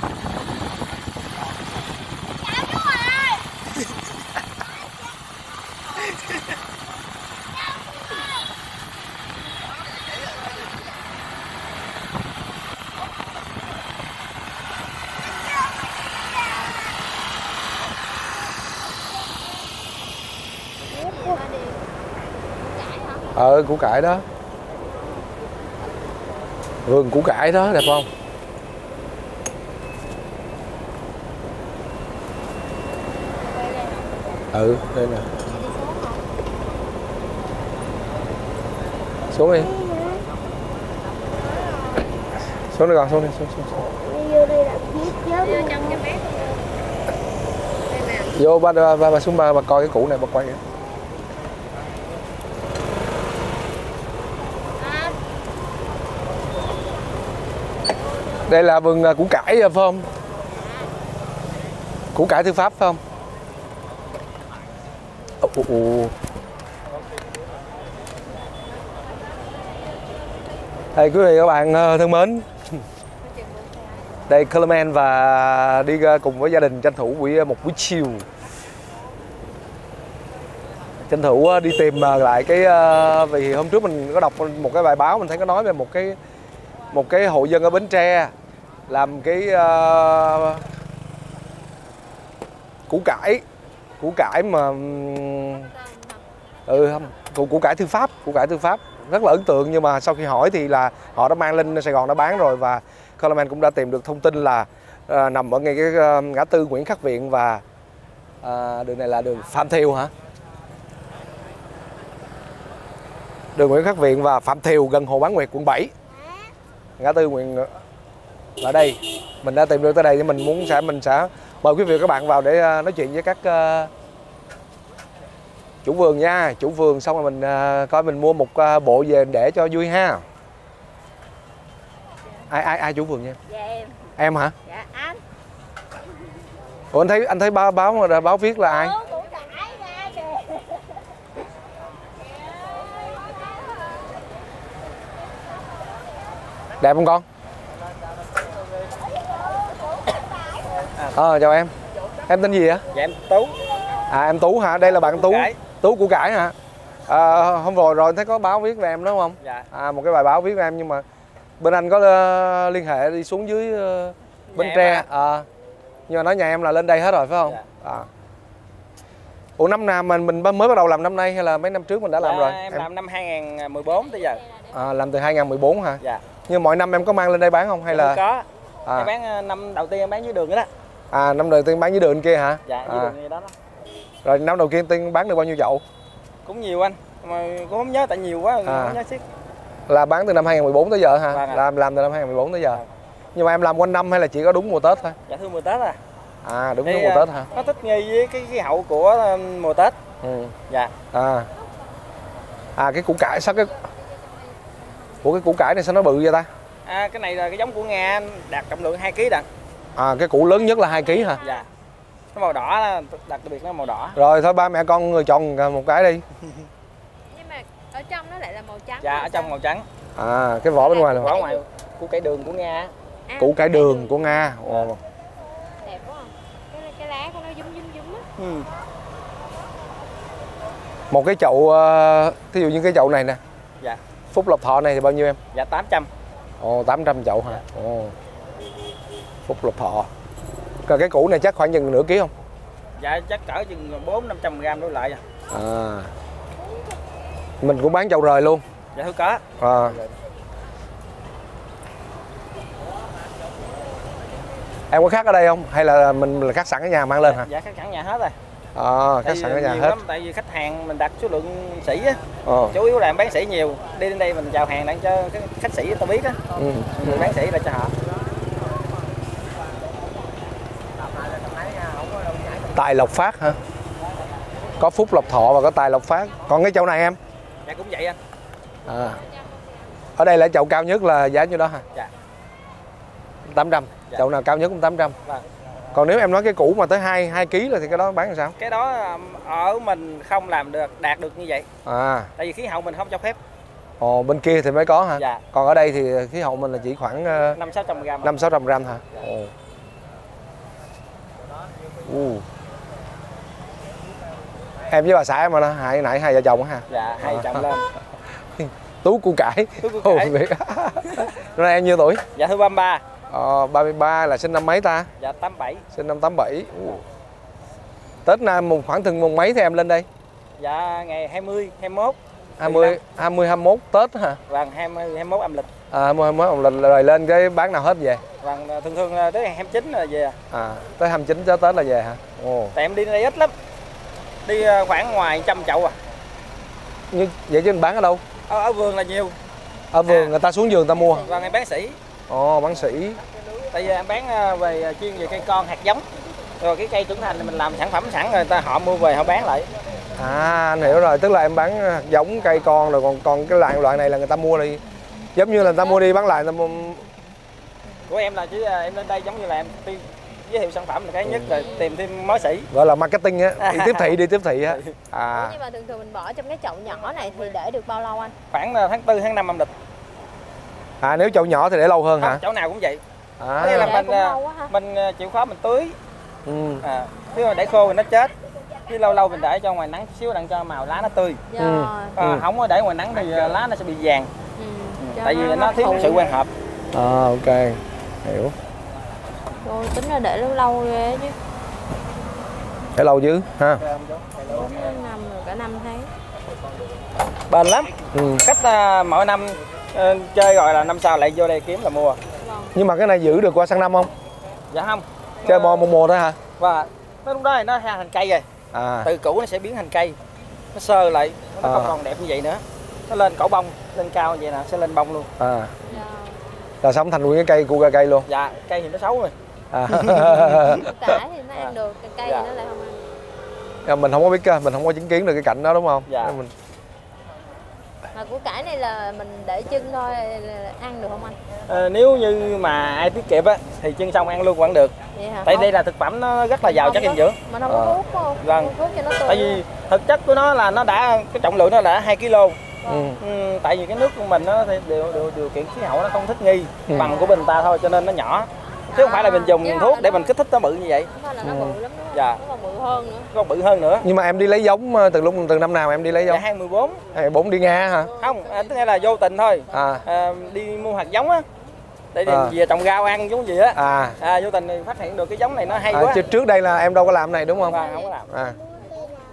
Ờ củ cải đó. Vườn củ cải đó đẹp không? Ừ đây nè. Xuống đi. Xuống đi con xuống đi xuống xuống, xuống. Vô ba, ba, ba, ba xuống ba, ba coi cái củ này ba quay à, đây là vườn à, củ cải à, phải không? Củ cải thư pháp phải không? Ồ, ồ, ồ. Đây quý vị các bạn à, thân mến. Đây Clement và đi cùng với gia đình tranh thủ buổi một buổi chiều. Tranh thủ đi tìm lại cái Vì hôm trước mình có đọc một cái bài báo Mình thấy có nói về một cái Một cái hộ dân ở Bến Tre. Làm cái uh, Củ cải Củ cải mà ừ không củ, củ cải thư pháp củ cải thư pháp. Rất là ấn tượng nhưng mà sau khi hỏi thì là họ đã mang lên Sài Gòn đã bán rồi và Coleman cũng đã tìm được thông tin là uh, nằm ở ngay cái uh, ngã tư Nguyễn Khắc Viện và uh, đường này là đường Phạm Thiều hả? Đường Nguyễn Khắc Viện và Phạm Thiều gần Hồ Bán Nguyệt quận 7 ngã tư Nguyễn ở đây mình đã tìm được tới đây thì mình muốn sẽ mình sẽ mời quý vị và các bạn vào để à, nói chuyện với các à, chủ vườn nha. Chủ vườn xong rồi mình à, coi mình mua một bộ về để cho vui ha. Ai ai ai chủ vườn nha? Dạ em. Em hả? Dạ anh. Ủa anh thấy anh thấy báo báo báo viết là ai? Đẹp không con ờ chào em. Em tên gì á Dạ em Tú. À em tú hả? Đây là bạn tú Cải. tú của cải hả? À, hôm rồi rồi thấy có báo viết về em đúng không? Dạ. À một cái bài báo viết về em nhưng mà bên anh có ờ, liên hệ đi xuống dưới ờ, Bến Nhà em Tre. à? Nhưng mà nói nhà em là lên đây hết rồi phải không? Dạ. à. ủa năm nào mình mình mới bắt đầu làm năm nay hay là mấy năm trước mình đã làm Dạ, rồi? Em làm năm 2014 tới giờ. À, làm từ 2014 hả? Dạ. Nhưng mọi năm em có mang lên đây bán không hay là có. À, Em bán năm đầu tiên em bán dưới đường đó à năm đầu tiên bán dưới đường kia hả? Dạ dưới à. đường như đó đó. Rồi năm đầu tiên tiên bán được bao nhiêu chậu? Cũng nhiều anh Mà cũng không nhớ tại nhiều quá À. không nhớ xiết là bán từ năm 2014 tới giờ hả? Vâng ạ. làm làm từ năm 2014 tới giờ. Vâng. nhưng mà em làm quanh năm hay là chỉ có đúng mùa Tết thôi? Dạ thưa mùa Tết à. À đúng Thì, đúng mùa à, Tết hả? Nó thích nghi với cái khí hậu của ờ, mùa Tết. Ừ. Dạ. À. À cái củ cải sao cái Ủa cái củ cải này sao nó bự vậy ta? À, Cái này là cái giống của Nga đạt trọng lượng 2 kg đặng à cái củ lớn nhất là 2 kg hả? Dạ. Nó màu đỏ là- đặc biệt nó màu đỏ. Rồi thôi ba mẹ con người chọn một cái đi. Nhưng mà ở trong nó lại là màu trắng Dạ ở trong sao? màu trắng. À cái vỏ bên ngoài là Vỏ ngoài. Của cây đường của Nga á. À, củ cải đường của nga. Ồ. Đẹp quá. Không? Cái, cái lá của nó giống giống giống á. Ừ. một cái chậu ờ, thí dụ như cái chậu này nè. Dạ. Phúc lộc thọ này thì bao nhiêu em? Dạ 800 ồ 800 chậu hả? Ồ phúc lộc thọ. Còn cái củ này chắc khoảng chừng nửa ký không? Dạ chắc cỡ chừng 4 500 gram đổ lại à. à. Mình cũng bán chậu rời luôn. Dạ thưa có. À. em có khắc ở đây không? Hay là mình là khắc sẵn ở nhà mang lên hả? Dạ khách sẵn nhà hết rồi. À, vì sẵn ở nhà hết. lắm, tại vì khách hàng mình đặt số lượng sĩ á. Ờ. chủ yếu là em bán sĩ nhiều. Đi đến đây mình chào hàng đặng cho khách sĩ người ta biết á. Ừ. mình bán sĩ là cho họ tài lộc phát. Hả? Có phúc lộc thọ và có tài lộc phát. Còn cái chậu này em? Dạ cũng vậy anh. À. ở đây là chậu cao nhất là giá nhiêu đó hả? Dạ. 800 Dạ. chậu nào cao nhất cũng 800 vâng. Còn nếu em nói cái cũ mà tới 2 2 kg là thì cái đó bán làm sao? Cái đó um, ở mình không làm được đạt được như vậy. À. Tại vì khí hậu mình không cho phép. Ồ bên kia thì mới có hả? Dạ. Còn ở đây thì khí hậu mình là chỉ khoảng ờ, năm sáu trăm gram. năm sáu trăm gram hả? Ồ. U. em với bà xã em mà nó hai nãy hai vợ chồng ha. Dạ hai Ờ. chồng lên. Tú củ cải. Tú Ồ, cải. Năm nay em nhiêu tuổi? Dạ thưa 33 ờ, 33 là sinh năm mấy ta? Dạ 87 sinh năm 87 U. Tết nay một khoảng từng mùng mấy thì em lên đây? Dạ ngày 20 21 20 20 21 Tết hả? Vâng 20 21 âm lịch. À 20 21 một lần rồi lên cái bán nào hết về? Vâng thường thường là tới ngày 29 là về à. Tới 29 cho Tết là về hả? Ồ. Tại em đi đây ít lắm đi ờ, khoảng ngoài trăm chậu à. Như vậy chứ mình bán ở đâu? Ở, ở vườn là nhiều. Ở vườn À. người ta xuống vườn người ta mua. Vâng em bán sĩ ồ bán sĩ tại vì em bán ờ, về ờ, chuyên về cây con hạt giống. Rồi cái cây trưởng thành thì mình làm sản phẩm sẵn rồi ta họ mua về họ bán lại. À anh hiểu rồi tức là em bán hạt giống cây con rồi còn còn cái loại loại này là người ta mua đi. Giống như là người ta mua đi bán lại người ta mua... của em là chứ em lên đây giống như là em giới thiệu sản phẩm là cái nhất là tìm thêm mối sĩ gọi là marketing á. Đi tiếp thị đi tiếp thị á. À. Nhưng mà thường thường mình bỏ trong cái chậu nhỏ này thì để được bao lâu anh? Khoảng ờ, tháng 4 tháng 5 âm lịch. À nếu chậu nhỏ thì để lâu hơn không, hả? chỗ nào cũng vậy. À. Thế là để mình, ha. mình ờ, chịu khó mình tưới. Ừ. à, nếu mà để khô thì nó chết. Chứ lâu lâu mình để cho ngoài nắng xíu đặng cho màu lá nó tươi. Dạ. Ừ. à, Ừ. không có để ngoài nắng thì ờ, lá nó sẽ bị vàng. Ừ. Cho tại vì nó thiếu sự quan hợp. À ok. Hiểu Rồi, tính ra để lâu lâu ghê chứ. Để lâu chứ ha? Năm rồi cả năm tháng bền lắm. Ừ. cách ờ, mỗi năm ờ, chơi rồi là năm sau lại vô đây kiếm là mua. Vâng. Nhưng mà cái này giữ được qua sang năm không? Dạ không. Chơi Ờ, mò một mùa thôi hả? Và nó lúc đó nó thành cây rồi. À. Từ cũ nó sẽ biến thành cây. Nó sơ lại nó À. không còn đẹp như vậy nữa. Nó lên cổ bông lên cao như vậy nè sẽ lên bông luôn. À. Dạ. là sống thành nguyên cái cây cu ca cây luôn. Dạ cây thì nó xấu rồi à. thì nó ăn được cây Dạ. thì nó lại không ăn Dạ, mình không có biết cơ, mình không có chứng kiến được cái cảnh đó đúng không Dạ. Nên mình mà củ cải này là mình để chân thôi ăn được không anh Ờ, nếu như mà ai tiết kiệm á thì chân xong ăn luôn vẫn được vậy hả tại Không- đây là thực phẩm nó rất là giàu chất dinh dưỡng mình không có Ờ. thuốc không Vâng. Không có thuốc cho nó tươi tại vì thực chất của nó là nó đã cái trọng lượng nó đã 2 kg ừ. ừ, tại vì cái nước của mình nó thì điều, điều, điều kiện khí hậu nó không thích nghi Ừ. bằng của bình ta thôi cho nên nó nhỏ chứ không phải là mình dùng Chứ thuốc để mình kích thích nó bự như vậy. Không phải là nó Ừ. bự lắm đúng không Dạ. nó còn bự hơn nữa. Còn bự hơn nữa. Nhưng mà em đi lấy giống ờ, từ lúc từ năm nào em đi lấy dạ giống 24 hay bốn đi nga hả? Không à, tức nghĩa là vô tình thôi. À. À, đi mua hạt giống á. Để À. về trồng rau ăn giống gì á. À, à, vô tình thì phát hiện được cái giống này nó hay à quá. chứ trước đây là em đâu có làm này đúng không? Vâng, không có làm. À.